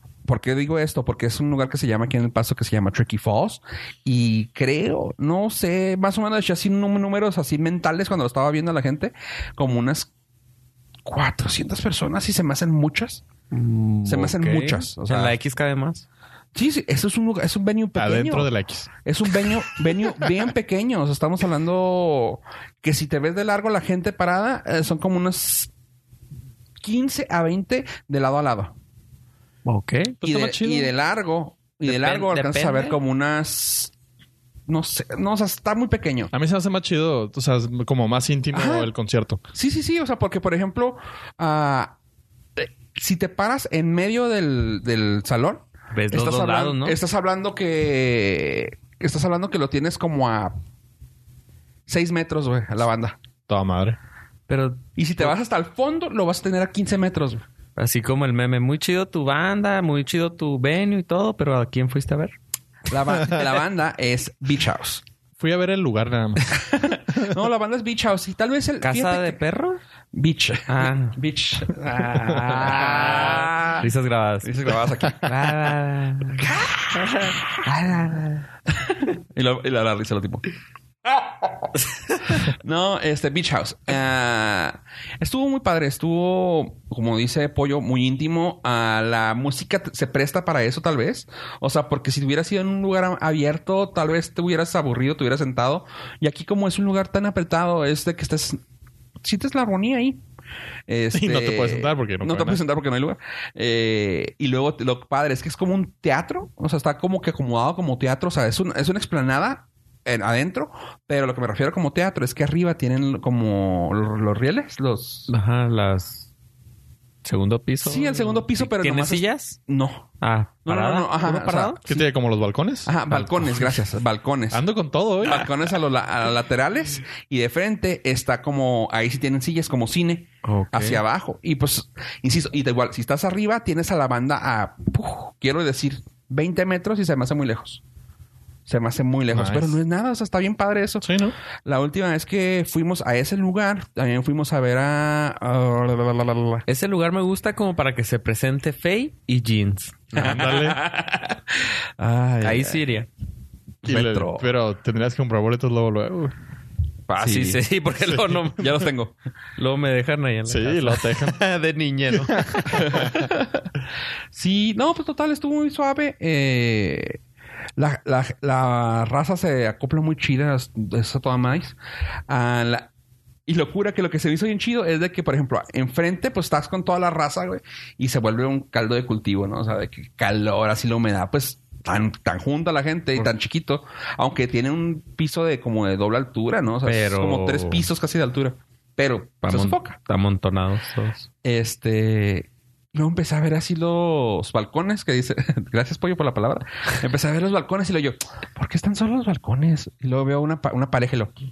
¿por qué digo esto? Porque es un lugar que se llama aquí en el Paso que se llama Tricky Falls y creo, no sé, más o menos eché así num- números así mentales cuando lo estaba viendo a la gente, como unas 400 personas y se me hacen muchas. Se me hacen Ok. muchas, o sea- en la X cabe más. Sí, sí, eso es un lugar, es un venue pequeño. Adentro de la X. Es un venue, venue bien pequeño. O sea, estamos hablando que si te ves de largo la gente parada, eh, son como unos 15 a 20 de lado a lado. Ok. Pues y, está de, más chido. y de largo, y de Depen- largo alcanzas a ver depende. como unas... No sé, no, o sea, está muy pequeño. A mí se me hace más chido, o sea, es como más íntimo Ajá. el concierto. Sí, sí, sí. O sea, porque, por ejemplo, ah, eh, si te paras en medio del, del salón, Ves los dos hablan- lados, ¿no? estás hablando que. Estás hablando que lo tienes como a 6 metros, güey, a la banda. Toda madre. Pero Y si te vas hasta el fondo, lo vas a tener a 15 metros, güey. así como el meme, muy chido tu banda, muy chido tu venue y todo, pero ¿a quién fuiste a ver? La, ba- la banda es Beach House. Fui a ver el lugar nada más. No, la banda es Beach House. Y tal vez el. ¿Casa fíjate de que- perro? Beach. Ah. Beach. Ah. Risas grabadas. Dices grabadas aquí. Ah, Y la, y la, la risa lo tipo. No, este, Beach House. Ah, estuvo muy padre, estuvo, como dice Pollo, muy íntimo. Ah, la música t- se presta para eso, tal vez. O sea, porque si hubieras ido en un lugar a- abierto, tal vez te hubieras aburrido, te hubieras sentado. Y aquí, como es un lugar tan apretado, es de que estás. Sientes la armonía ahí. Este, Y no te puedes sentar porque no No te cabe puedes nadie. sentar porque no hay lugar. Eh, y luego te- lo padre es que es como un teatro. O sea, está como que acomodado como teatro. O sea, es, un- es una explanada en- adentro. Pero lo que me refiero como teatro es que arriba tienen como los, los rieles, los... Ajá, las... ¿Segundo piso? Sí, el segundo piso, pero ¿Tiene nomás es- sillas? No. Ah, No, no, no, ¿parada? no, ajá, ¿Uno o sea, parado? ¿Qué tiene como los balcones? Ajá, balcones, gracias. Balcones. Ando con todo ¿eh? hoy. Balcones a los la- a los laterales y de frente está como... Ahí sí tienen sillas como cine. Ok. Hacia abajo. Y pues, insisto, y da igual, si estás arriba tienes a la banda a... puf, quiero decir, 20 metros y se me hace muy lejos. Se me hace muy lejos. Nice. Pero no es nada, o sea, está bien padre eso. Sí, ¿no? La última vez que fuimos a ese lugar, también fuimos a ver a... a- la, la, la, la, la. Ese lugar me gusta como para que se presente Faye y Jeans. Ándale. Ahí sí iría. Y le- Metro. pero tendrías que comprar boletos luego, luego. Ah, sí, sí, sí, porque luego, no- Ya los tengo. luego me dejan ahí en la Sí, casa. lo dejan. de niñero. Sí, no, pues total, estuvo muy suave. Eh, la, la- la raza se acopla muy chida, es- es a toda más. Ah, la- y locura que lo que se me hizo bien chido es de que, por ejemplo, enfrente pues estás con toda la raza, güey, y se vuelve un caldo de cultivo, ¿no? O sea, de que calor, así la humedad, pues tan, tan junta la gente y tan chiquito, aunque tiene un piso de como de doble altura, ¿no? O sea, es Pero- como tres pisos casi de altura, pero se sofoca. Amontonados todos. Este. Luego empecé a ver así los balcones que dice. Gracias, pollo, por la palabra. Empecé a ver los balcones y lo yo, ¿por qué están solo los balcones? Y luego veo una, pa- una pareja y lo,